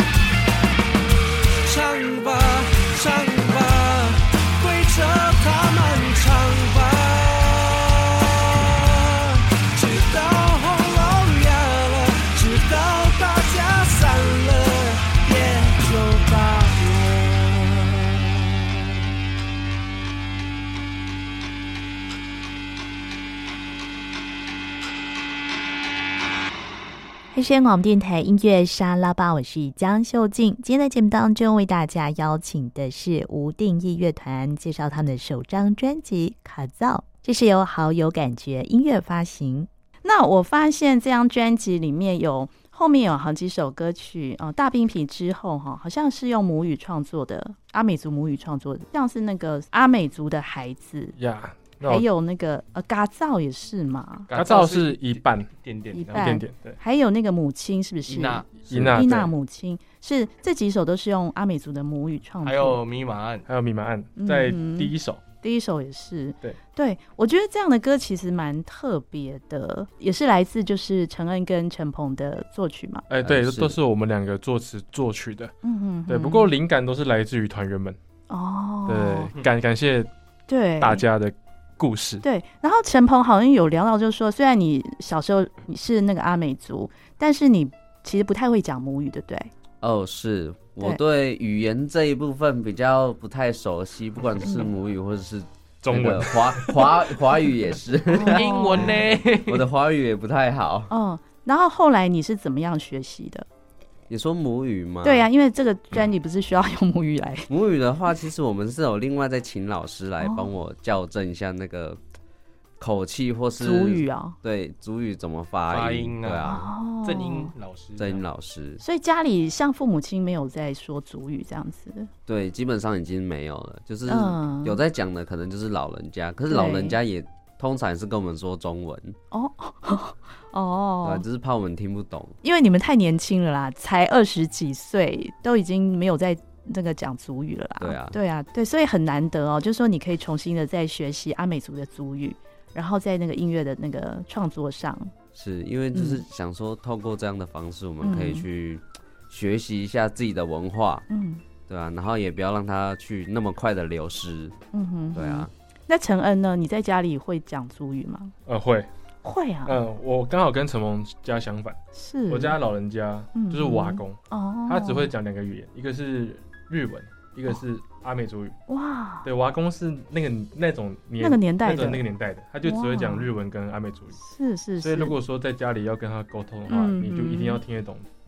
唱吧，唱吧，对着他们唱吧。直到喉咙哑了，直到大家散了，也就罢了。黑声广播电台音乐沙拉吧，我是江秀静。今天在节目当中为大家邀请的是无定义乐团，介绍他们的首张专辑《卡造》，这是由好友感觉音乐发行。那我发现这张专辑里面有后面有好几首歌曲哦，大冰皮之后哈、好像是用母语创作的，阿美族母语创作的，像是那个阿美族的孩子，呀，那还我有那个呃嘎造也是嘛，它照是一半，点点一一半点点，对，还有那个母亲是不是？伊娜伊娜伊对娜母亲是这几首都是用阿美族的母语创作，还有迷马案，还有密码案在嗯哼第一首，第一首也是，对我觉得这样的歌其实蛮特别的，也是来自就是陈恩跟陈鹏的作曲嘛。哎，对，呃都是都是我们两个作词作曲的，嗯哼对，哼不过灵感都是来自于团员们，哦，对，感感谢对大家的故事，对，然后陈鹏好像有聊到，就是说虽然你小时候你是那个阿美族，但是你其实不太会讲母语，对不对？哦，是我对语言这一部分比较不太熟悉，不管嗯是母语或者是中那文个 华华华语也是，英文呢？我的华语也不太好。哦，然后后来你是怎么样学习的？你说母语吗？对呀、啊因为这个专辑不是需要 用母语来，母语的话，其实我们是有另外再请老师来哦帮我校正一下那个口气或是族语啊，对，主语怎么发发音音啊对啊，哦，正音老师，正音老师，所以家里像父母亲没有在说主语这样子，对，基本上已经没有了，就是嗯有在讲的可能就是老人家，可是老人家也通常也是跟我们说中文，哦对啊，哦，只是怕我们听不懂。因为你们太年轻了啦，才二十几岁，都已经没有在那个讲族语了啦。对啊对啊，对，所以很难得哦，就是说你可以重新的再学习阿美族的族语，然后在那个音乐的那个创作上，是因为就是嗯想说，透过这样的方式，我们可以嗯去学习一下自己的文化，嗯对啊，然后也不要让它去那么快的流失，嗯哼，对啊。。那陈恩呢？你在家里会讲族语吗？呃，会，会啊，嗯、我刚好跟陈萌家相反，是我家老人家嗯就是瓦工，哦，他只会讲两个语言，一个是日文，一个是阿美族语。哇，对，瓦工是那个那种年那个年代的那种那个年代的，他就只会讲日文跟阿美族语。是是所以是，如果说在家里要跟他沟通的话，嗯你就一定要听得懂